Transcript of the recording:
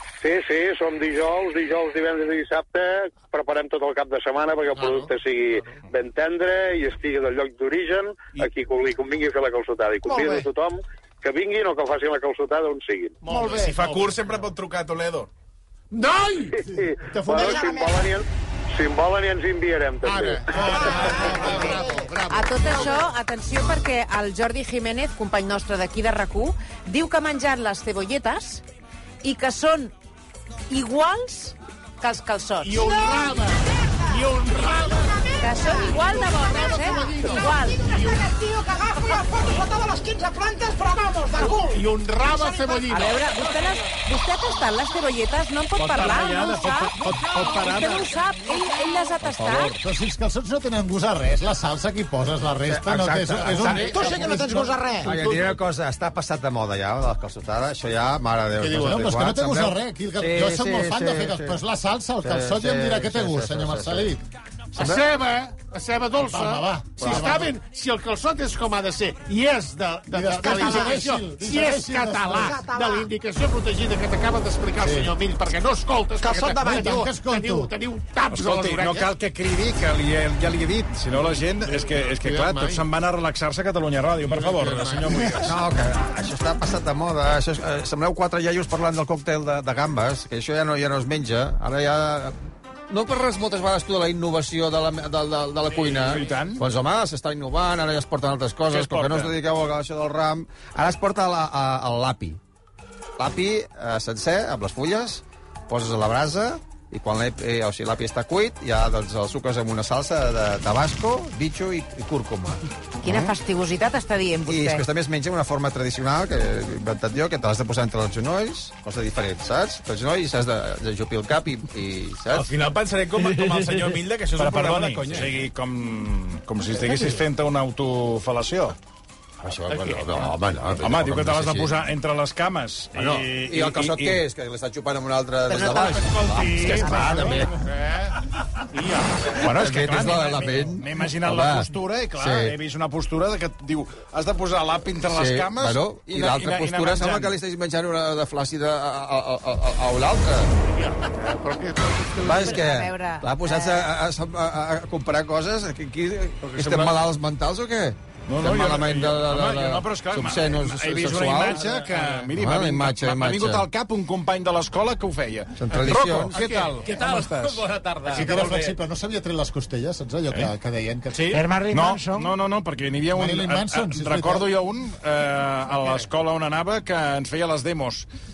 Sí, sí, som dijous, dijous, divendres i dissabte. Preparem tot el cap de setmana perquè el producte sigui ben tendre i estigui del lloc d'origen, a qui li convingui fer la calçotada. I convido bé. a tothom que vinguin o que facin la calçotada on siguin. Molt bé. Si fa curt, sempre pot trucar a Toledo. Noi! Sí. Te Bueno, fotré... si en volen, i en- si en volen i ens enviarem, també. Ara, ara, ara, bravo, bravo. A tot això, atenció, perquè el Jordi Jiménez, company nostre d'aquí de rac diu que ha menjat les cebolletes i que són iguals que els calçots. I honrada. I honrada. Que són igual de bones, eh? Igual. El tío que agafa las fotos a todas las 15 plantas, pero vamos, de cul. I honrada Cebollino. A veure, vostè, les, vostè ha tastat les cebolletes? No en pot, parlar, parlar, no ho pot- sap. pot- pot parar, vostè no Anna. ho sap, ell, ell les ha tastat. Però si els calçots no tenen gust a res, la salsa que hi poses, la Eh, resta no té... És, és un... Tu sí que no tens gust a res. Ai, et diré una cosa, està passat de moda ja, de les calçotades, això ja, mare de Déu. Què diu? No, però és que no té Sembleu- gust a res. Aquí, el... sí, jo soc molt fan de fer calçots, però és la salsa, el calçot, ja em dirà què té gust, senyor Marcelí. A ceba, a ceba dolça. Va, va, va. Si Va, va, està va. ben, si el calçot és com ha de ser i és de, I de, de, de després la segueixi, indicació, i si és segueixi català, després. de la indicació protegida que t'acaba d'explicar el senyor Mill, perquè no escoltes, Calçot de bany, tant perquè que teniu, escolto. teniu, teniu taps a les Escolti, no orelles. cal que cridi, que li, he- ja li he dit. Si no, la gent... És que, és que clar, tots se'n van a relaxar-se a Catalunya Ràdio. Per favor, senyor Moïgas. No, que això està passat de moda. Això és, eh, sembleu quatre iaios parlant del còctel de, de gambes, que això ja no, ja no es menja. Ara ja... No parles moltes vegades tu de la innovació de la, de, de, de la cuina. i tant. Doncs home, s'està innovant, ara ja es porten altres Què coses, es com que no porta? us dediqueu a això del ram. Ara es porta la, a, el lapi. L'api eh, sencer, amb les fulles, poses a la brasa, i quan l'api eh, o sigui, l'api està cuit, ja doncs, el suques amb una salsa de tabasco, bitxo i, i cúrcuma. Quina fastigositat està dient I després vostè. també es menja una forma tradicional que he inventat jo, que te l'has de posar entre els genolls, cosa diferent, saps? Entre els genolls i s'has de, de jupir el cap i, i Al saps? final pensaré com, com el senyor Milda, que això és Però un programa de eh? perdoni, o conya. sigui, com, com si estiguessis fent una autofalació. Ah, Això, bueno, no, home, no. Home, diu que te l'has de posar entre les cames. Ah, no. I, I el calçot què és? Que l'està xupant amb un altre des de baix? Escolti... És Ah, que eh. és clar, també. Bueno, és També que clar, tens m'he- l'element. m'he imaginat Home. la postura i clar, Sí. he vist una postura de que et diu has de posar l'app entre les Sí, cames bueno, i anar- l'altra anar- anar postura sembla menjant. que li estàs menjant una de flàcida a, a, a, a, a l'altra. Va, és que... A veure, eh, Va, posats a, a, a, a comparar coses... Aquí, aquí, estem malalts mentals o què? No, no, estem jo, malament jo, de, de, home, de, jo no, però és clar, obscenos, he vist una sexuals. imatge que... Miri, Home, m'ha la vingut- imatge, la m'ha imatge. vingut al cap un company de l'escola que ho feia. Són tradicions. Rocco, què tal? Què tal? Com estàs? Bona tarda. Sí, que era flexible. No s'havia tret les costelles, saps allò que, que deien que... Sí? Eh? no, no, no, no, perquè n'hi havia un... Marilyn eh, Manson, si és recordo veritat. jo un eh, a l'escola on anava que ens feia les demos.